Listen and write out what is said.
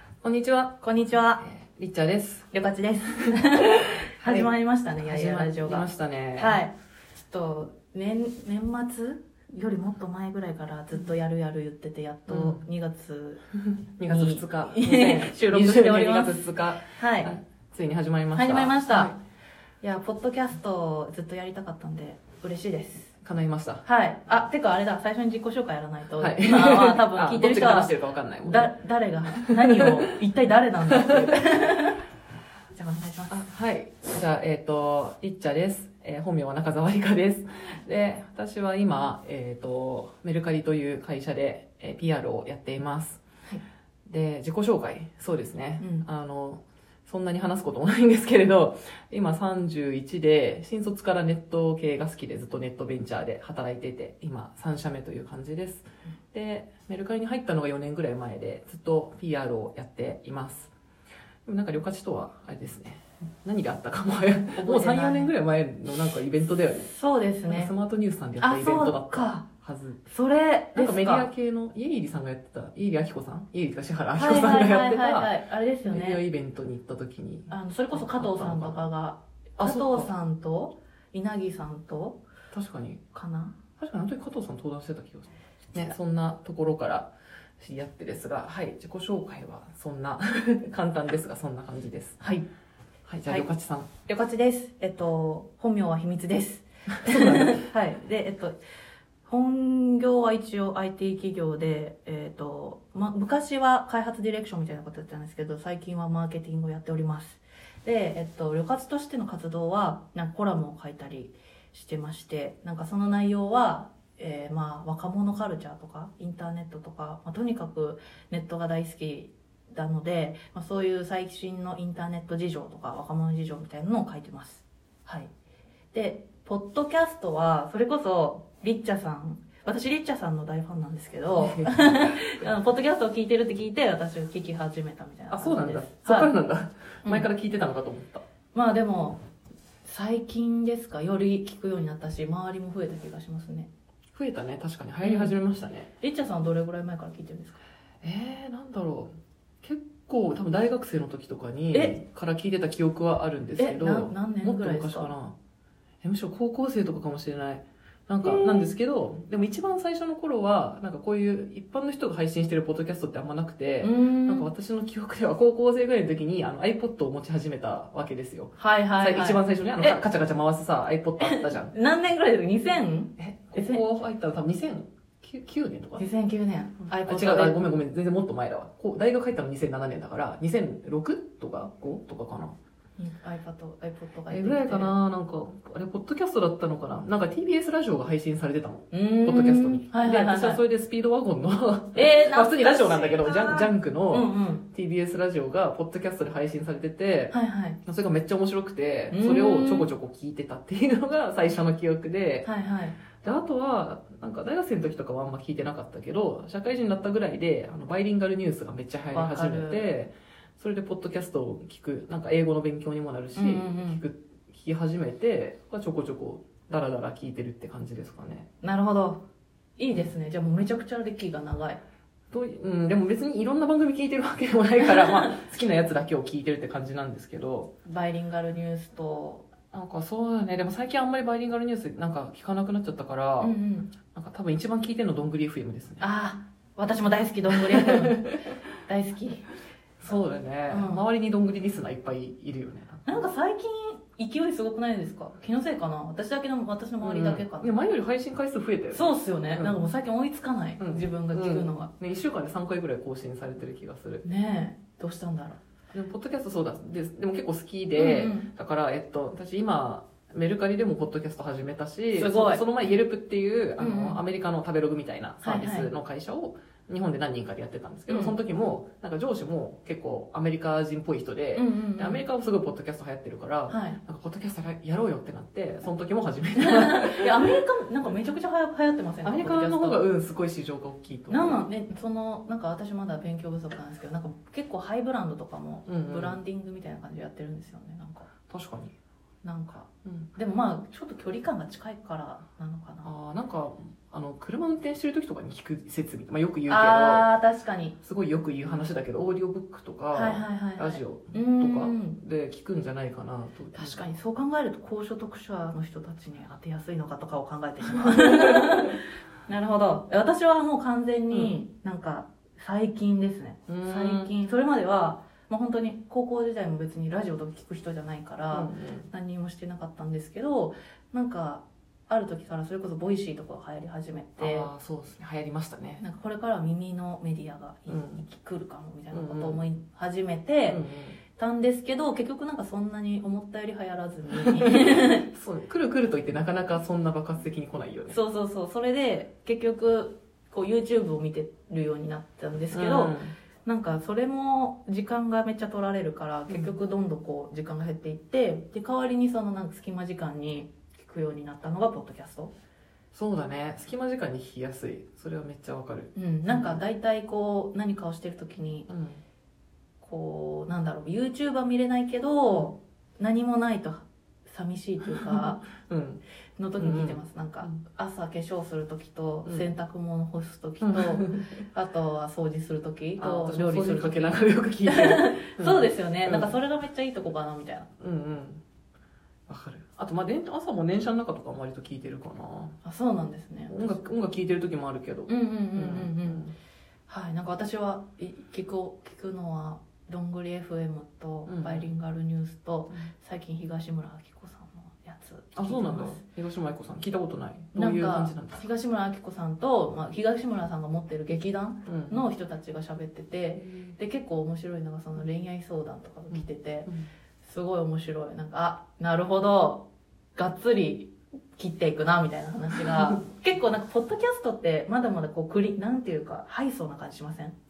こんにちは。こんにちは、りっちゃです。りょかちです。始まりましたね、やいやラジオ始まりがま。したね。はい。ちょっと、年、年末よりもっと前ぐらいからずっとやるやる言ってて、やっうとん2月。 2月2日。 収録しております2020年2月2日。はあい。ついに始まりました。始まりましたはいや、ポッドキャストずっとやりたかったんで、嬉しいです。い叶いました。はい。あ、てかあれだ、最初に自己紹介やらないと、はい。今は多分 あ聞いてる人どっちが話はして、るかわかんないもんね。だ、誰が、何を、一体誰なんだって いう。じゃあお願いします。あはい。じゃあ、えっ、と、りっちゃです。えー本名は中澤理香です。で、私は今、えっ、と、メルカリという会社で、えー PR をやっています。はいで、自己紹介、そうですね、うんあの、そんなに話すこともないんですけれど、今31で、新卒からネット系が好きでずっとネットベンチャーで働いていて、今3社目という感じです。で、メルカリに入ったのが4年ぐらい前で、ずっと PR をやっています。でもなんか、旅館地とは、あれですね。何があったかも、もう3、4年ぐらい前のなんかイベントだよね。そうですなんかねス。マートニュースさんでやったあイ、ベンそトだうったか。はず。それなでんかすメディアか。系の、家入さんがやってた、家入明子さん家入か志原明は子いさんはがいやはっいてはい、はた、い、あれですよメディアね。イベントに行った時に。あのそれこそ加藤さんとかがあ加そ藤っかさんと稲城さんと確かに、かな。確かにあの時加藤さん登壇してた気がする。ね、そんなところから知り合ってですが、はい、自己紹介はそんな、 簡単ですが、そんな感じです。はい。はい、じゃあ、はいよかちさん。りょかちです。えっと本名は秘密です。はい。でえっと本業は一応 IT 企業でえっとま昔は開発ディレクションみたいなことやってたんですけど最近はマーケティングをやっております。で、えっと、旅活としての活動は、なんかコラムを書いたりしてまして、なんかその内容は、えーまあ、若者カルチャーとか、インターネットとか、まあ、とにかくネットが大好きなので、まあ、そういう最新のインターネット事情とか、若者事情みたいなのを書いてます。はい。で、ポッドキャストは、それこそ、リッチャさん、私リッチャさんの大ファンなんですけ ど、あのポッドキャストを聞いてるって聞いて、私を聞き始めたみたいな あ、そうな感んじでだす。。そっかはらいなんだ。うん前から聞いてたのかと思った。まあでも最近ですかより聞くようになったし周りも増えた気がしますね増えたね、確かに。流行り始めましたね。りっちゃんさんはどれぐらい前から聞いてるんですかえー、なんだろう結構多分大学生の時とかにえから聞いてた記憶はあるんですけえどな何年もっぐとらいです昔かかなえむしろ高校生とかかもしれないなんかえーなんですけどでも一番最初の頃はなんかこういう一般の人が配信してるポッドキャストってあんまなくてうー、んなんか私の記憶では高校生ぐらいの時にあの iPod を持ち始めたわけですよ、はいはい、はい、さ一番最初にあのえガチャガチャ回すさ iPod あったじゃん何年ぐらいですか 2000? ええせん高校入ったら多分2009年とか2009年あ iPod 違うあごめんごめん全然もっと前だわこう大学入ったの2007年だから2006とか5とかかな iPad iPod がえぐらいかななんかあれポッドキャストだったのかななんか TBS ラジオが配信されてたのポッポッドキャストに、はいはいはい、で私はそはい、れでスピードワゴンのまえー、 あ普通にラジオなんだけどジャンジャンンクうんうのん TBS ラジオがポッドキャストで配信されててはいはいそれがめっちゃ面白くてうんそれをちょこちょこ聞いてたっていうのが最初の記憶ではいはいであとはなんか大学生の時とかはあんま聞いてなかったけど社会人になったぐらいであのバイリンガルニュースがめっちゃ流行り始めわかてそれでポッドキャストを聞くなんか英語の勉強にもなるし、うんうんうん聞く聞き始めてちょこちょこダラダラ聞いてるって感じですかねなるほどいいですねじゃあもうめちゃくちゃ歴が長いと、うん、でも別にいろんな番組聞いてるわけでもない から、まあ、好きなやつだけを聞いてるって感じなんですけどバイリンガルニュースとなんかそうだねでも最近あんまりバイリンガルニュースなんか聞かなくなっちゃったから、うんうんなんか多分一番聞いてるのどんぐり FM ですねああ私も大好きどんぐり FM 大好きそうだね、うん周りにどんぐりリスナーいっぱいいるよね なんか最近勢いすごくないですか気のせいかな私だけの私の周りだけかな、うんいや前より配信回数増えたよねそうっすよね、うんなんかもう最近追いつかない、うん自分が聞くのが、ね、1週間で3回ぐらい更新されてる気がするねえどうしたんだろでもポッドキャストそうだででも結構好きで、うんうんだから、えっと、私今メルカリでもポッドキャスト始めたしすごいそその前 Yelp っていうあの、うんうんアメリカの食べログみたいなサービはいはスいの会社を日本で何人かでやってたんですけど、うんその時もなんか上司も結構アメリカ人っぽい人で,う、で、うんうんうんアメリカはすごいポッドキャスト流行ってるから、はいなんかポッドキャストやろうよってなってその時も始めたいやアメリカなんかめちゃくちゃはや流行ってませんアメリカの 方がうんすごい市場が大きいとなん思なうんねそのなんか私まだ勉強不足なんですけどなんか結構ハイブランドとかもうんうんブランディングみたいな感じでやってるんですよねなんか確かに、なんかうん、でもまあちょっと距離感が近いからなのかなあーなんかあの、車運転してる時とかに聞く設備、まあ、よく言うけど、ああ確かにすごいよく言う話だけど、オーディオブックとか、はいはいはいラジオとうんで聞くんじゃないかなと。確かにそう考えると高所得者の人たちに当てやすいのかとかを考えてしま うなるほど私はもう完全になんか最近ですね、うん最近それまでは、まあ、本当に高校時代も別にラジオとか聞く人じゃないから、うん何もしてなかったんですけどなんかある時からそれこそボイシーとかが流行り始めうんてああ、そうですね。流行りましたね。なんかこれからは耳のメディアがいうん生き来るかもみたいなことを思い始めてたんですけど結局なんかそんなに思ったより流行らず にうんそうね来る来ると言ってなかなかそんな爆発的に来ないよね。そうそうそうそれで結局こう YouTube を見てるようになったんですけど、うんなんかそれも時間がめっちゃ取られるからうん結局どんどんこう時間が減っていってで代わりにそのなんか隙間時間に聞くようになったのがポッドキャストそうだね。隙間時間に聞きやすい。それはめっちゃわかる。うん、なんか大体こう何かをしてる時にうん。こうなんだろう YouTube は見れないけど何もないと寂しいというか うん。の時に聞いてます、なんかうん朝化粧する時とうん洗濯物干す時と、あとは掃除する時あと私料も理掃す除るか時。けながらよく聞いてる そうですよね、 うんなんかそれがめっちゃいいとこかなみたいなうんうんわかるあとまあ電朝も電車の中とかも割と聞いてるかなあそうなんですね音楽音楽聞いてる時もあるけどうんうんうんうんううん、はいなんか私はい聞く聞くのはどんぐり FM とうんバイリンガルニュースと、うん最近東村明子さんのやつあそうなんだ聞いてます東島愛子さん聞いたことないどなういんう感かじなんですか東村明子さんと、まあ、東村さんが持ってる劇団うんの人たちが喋っててで結構面白いのがその恋愛相談とかが来ててうんすごい面白いなんかあなるほどがっつり切っていくなみたいな話が 結構なんかポッドキャストってまだまだこうクリなんていうかハイソーな感じしません